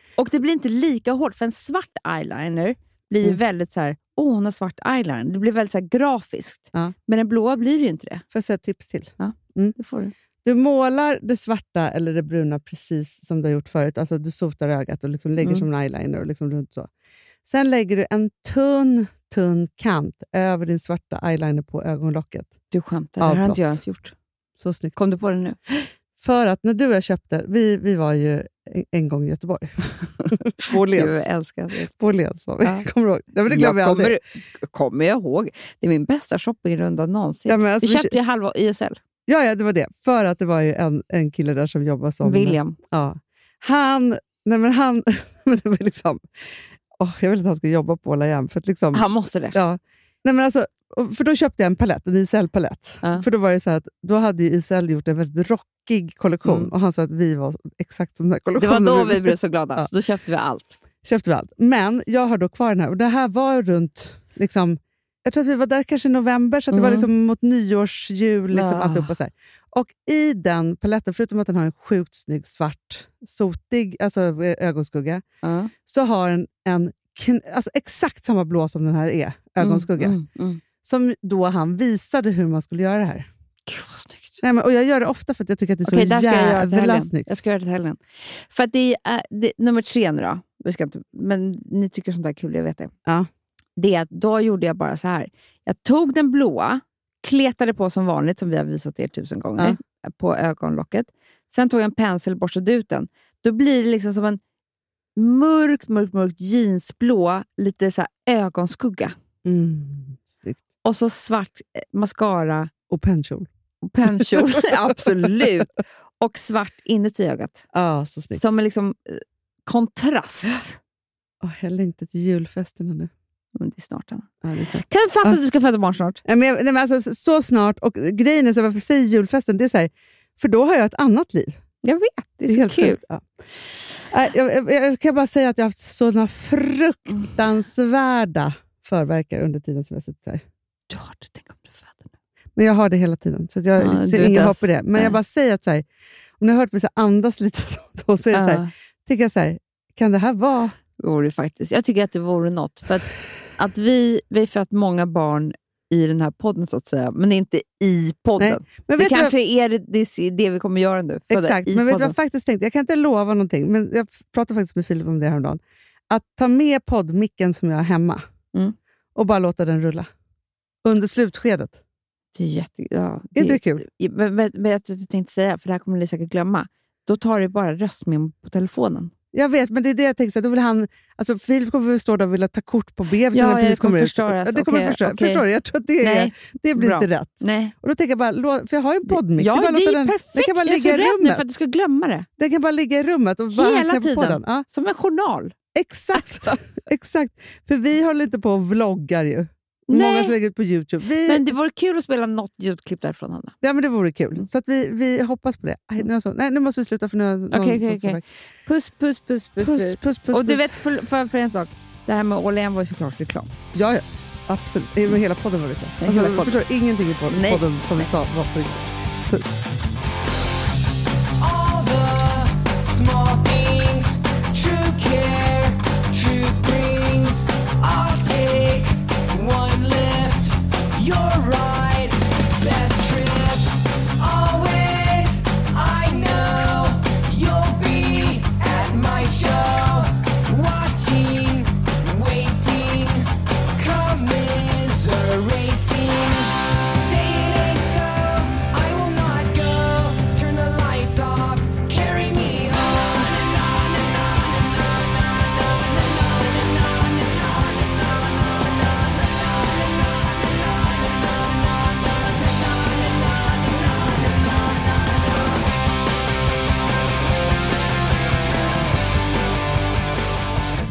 Och det blir inte lika hårt, för en svart eyeliner blir Mm. väldigt så här, åh hon har svart eyeliner. Det blir väldigt så här grafiskt. Ja. Men den blåa blir ju inte det. Får jag säga ett tips till? det får du. Du målar det svarta eller det bruna precis som du har gjort förut. Alltså du sotar ögat och liksom lägger Mm. som en eyeliner. Och liksom runt så. Sen lägger du en tunn, tunn kant över din svarta eyeliner på ögonlocket. Du skämtar, Ja, det här har inte jag blått. ens gjort. Så snyggt. Kom du på det nu? För att när du och jag köpte, vi, vi var ju en, en gång i Göteborg. Jag Åhléns. älskar det. Åhléns var vi, Ja. kommer du ihåg? Ja, men det glömmer Jag jag aldrig. kommer, kommer jag ihåg. Det är min bästa shoppingrunda någonsin. Ja, men alltså, vi vi kö- köpte ju halva YSL. ja, ja, det var det. För att det var ju en, en kille där som jobbade som... William. Ja. Han, nej men han, men det var liksom, åh, jag vill att han ska jobba på Åla igen, för att liksom, Han måste det. Ja. Nej, men alltså, och- för då köpte jag en palett, en YSL-palett. Ja. För då var det så här att då hade ju YSL gjort en väldigt rockig kollektion Mm. och han sa att vi var exakt som den här Det kollektionen. var då vi blev så glada, Ja. så då köpte vi allt. köpte vi allt. Men jag har då kvar den här och det här var runt, liksom, jag tror att vi var där kanske i november, så att det var Mm. Ah. liksom mot nyårs, jul, liksom, Ja. alltihopa. Så här. Och i den paletten, förutom att den har en sjukt snygg svart, sotig alltså, eh, ögonskugga, Ja. så har den en kn- alltså, exakt samma blå som den här är, ögonskugga. Mm, mm, mm. Som då han visade hur man skulle göra det här. Gud vad snyggt. Nej, men, och jag gör det ofta för att jag tycker att det är så Okej, det här ska jag göra till Alltså, jävla helgen. snyggt. Jag ska göra det till helgen. För att det är, det, nummer tre nu då. Vi ska inte, men ni tycker sånt där är kul, jag vet det. Ja. Det är att då gjorde jag bara så här. Jag tog den blåa, kletade på som vanligt, som vi har visat er tusen gånger, på ögonlocket. Sen tog jag en pensel och borstade ut den. Då blir det liksom som en mörk, mörk, mörk jeansblå, lite så här ögonskugga. Mm, snyggt. Och så svart eh, mascara Och pennkjol. och pennkjol. Absolut. Och svart inuti ögat. Ja, så snyggt. Som en liksom, eh, kontrast. Åh, jag längtar till julfesterna nu. Men det är snart Anna. Ja, det är sant. Kan du fatta att du ska föda barn snart? Nej, men jag, nej, men alltså, så- så snart, och grejen är så här, varför säger julfesten? Det är så här, för då har jag ett annat liv. Jag vet, det är, så helt kul. sjukt, Ja. Nej, Jag, jag, jag kan bara säga att jag har haft sådana fruktansvärda förverkar under tiden som jag har suttit här. Du har det, tänk om du föder nu. Men jag har det hela tiden, så att jag Ja, du ser vet inget jag- hopp i det. Men nej. jag bara säger att så här, om ni har hört mig så här andas lite då, så är det så här, Ja, tänker jag så här, kan det här vara... det vore det faktiskt. Jag tycker att det vore något. För att, att vi, vi har fött många barn i den här podden, så att säga, men inte i podden. Men det vet du vad- kanske är det, det, är det vi kommer göra nu. föda Exakt, i men vet du vad podden. jag faktiskt tänkte? Jag kan inte lova någonting, men jag f- pratade faktiskt med Filip om det häromdagen. Att ta med poddmicken som jag har hemma Mm. och bara låta den rulla. Under slutskedet. Det är jätte... Ja, Är inte det kul? Men men- men jag tänkte säga, för det här kommer ni säkert glömma. Då tar du bara röstmemo på telefonen. Jag vet, men det är det jag tänker. så här, Då vill han, alltså Filip kommer väl stå där och vilja ta kort på bebisen Ja, när han ja, precis det kommer kommer ut. förstöras. Ja, det kommer Okej, förstöras. okej. Förstår du? Jag tror att det, är, Nej, det blir bra. inte rätt. nej. Och då tänker jag bara, låt- för jag har ju en poddmick. Ja, är det bara att låta är perfekt! den kan bara jag är så ligga i rädd nu rummet. för att du ska glömma det. Den kan bara ligga i rummet och bara Hela knäppa på tiden. den. Ja, Som en journal. Eh. exakt, exakt. För vi håller inte på och vloggar ju. Många Nej. som lägger ut på Youtube. Vi, Men det vore kul att spela något ljudklipp därifrån, Hanna. ja, men det vore kul. Så att vi, vi hoppas på det. Aj, nu, har jag så, nej, nu måste vi sluta för nu har någon Okej, okej, som okej. frågar. Puss, puss, puss, puss. Puss, puss, puss. och du puss. vet, för, för, för en sak. Det här med Åhlén var ju såklart reklam. Ja, ja. Absolut. Eh, Men hela podden var det. Ja, Alltså, hela jag podden. förstår ingenting i podden, Nej. podden som vi sa var på riktigt. All the small things, true care, truth brings. I'll take one lift, your ride, best trip. Always, I know you'll be at my show, watching, waiting, commiserating. Say it ain't so, I will not go. Turn the lights off, carry me home.